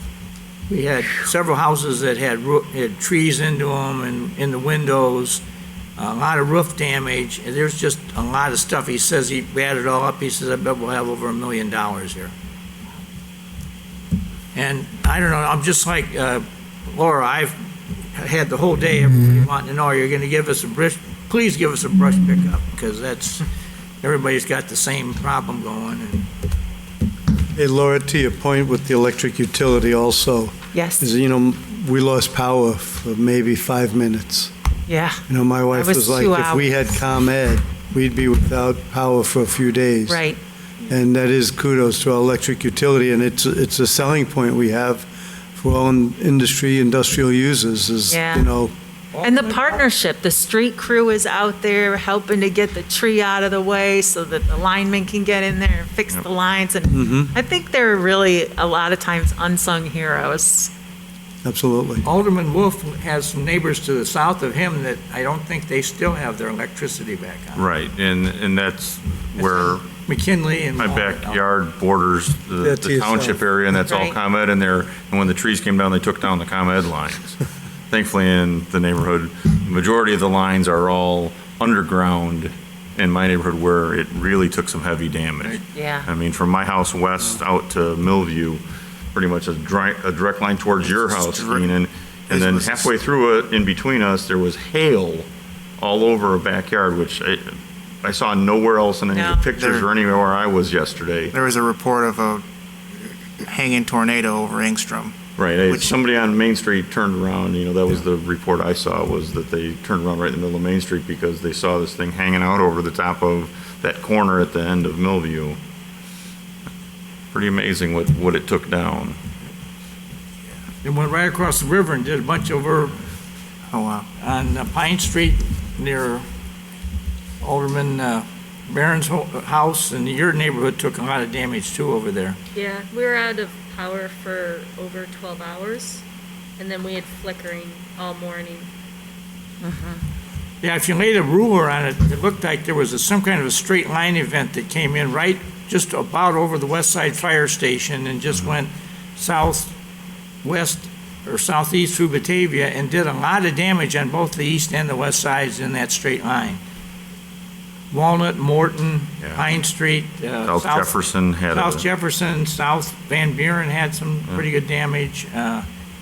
We had several houses that had, roo- had trees into them and in the windows, a lot of roof damage, and there's just a lot of stuff. He says he we added it all up, he says, I bet we'll have over a million dollars here. And I don't know, I'm just like uh, Laura, I've had the whole day, everybody wanting to know, you're gonna give us a brush, please give us a brush pickup, because that's, everybody's got the same problem going, and Hey Laura, to your point with the electric utility also, is, Yes, you know, we lost power for maybe five minutes. yeah, You know, my wife was was like, two if we had ComEd, we'd be without power for a few days. right. And that is kudos to our electric utility, and it's, it's a selling point we have for all in- industry, industrial users is, Yeah. you know, And the partnership, the street crew is out there helping to get the tree out of the way so that the linemen can get in there and fix the lines. And Mm-hmm. I think they're really, a lot of times, unsung heroes. absolutely. Alderman Wolf has some neighbors to the south of him that I don't think they still have their electricity back on. Right, and, and that's where McKinley and. my Walnut. backyard borders the- That's the township yourself. area, and that's all Right. ComEd in there. And when the trees came down, they took down the ComEd lines. Thankfully, in the neighborhood, the majority of the lines are all underground in my neighborhood where it really took some heavy damage. Yeah. I mean, from my house west out to Millview, pretty much a direct, a direct line towards your house, Keenan. And then halfway through it, in between us, there was hail all over a backyard, which I, I saw nowhere else in any of the No. pictures or anywhere I was yesterday. There was a report of a hanging tornado over Ingstrom. Right, I- Which- somebody on Main Street turned around, you know, that was the report I saw, was that they turned around right in the middle of Main Street because they saw this thing hanging out over the top of that corner at the end of Millview. Pretty amazing what, what it took down. They went right across the river and did a bunch over Oh, wow. on uh, Pine Street near Alderman uh, Barron's ho- house, and your neighborhood took a lot of damage too over there. Yeah, we were out of power for over 12 hours, and then we had flickering all morning. Yeah, if you laid a ruler on it, it looked like there was a- some kind of a straight line event that came in right just about over the west side fire station and just Mm-hmm. went southwest or southeast through Batavia and did a lot of damage on both the east and the west sides in that straight line. Walnut, Morton, Yeah. Pine Street, uh, South South, Jefferson had South a, Jefferson, South Van Buren had some pretty good damage. Uh,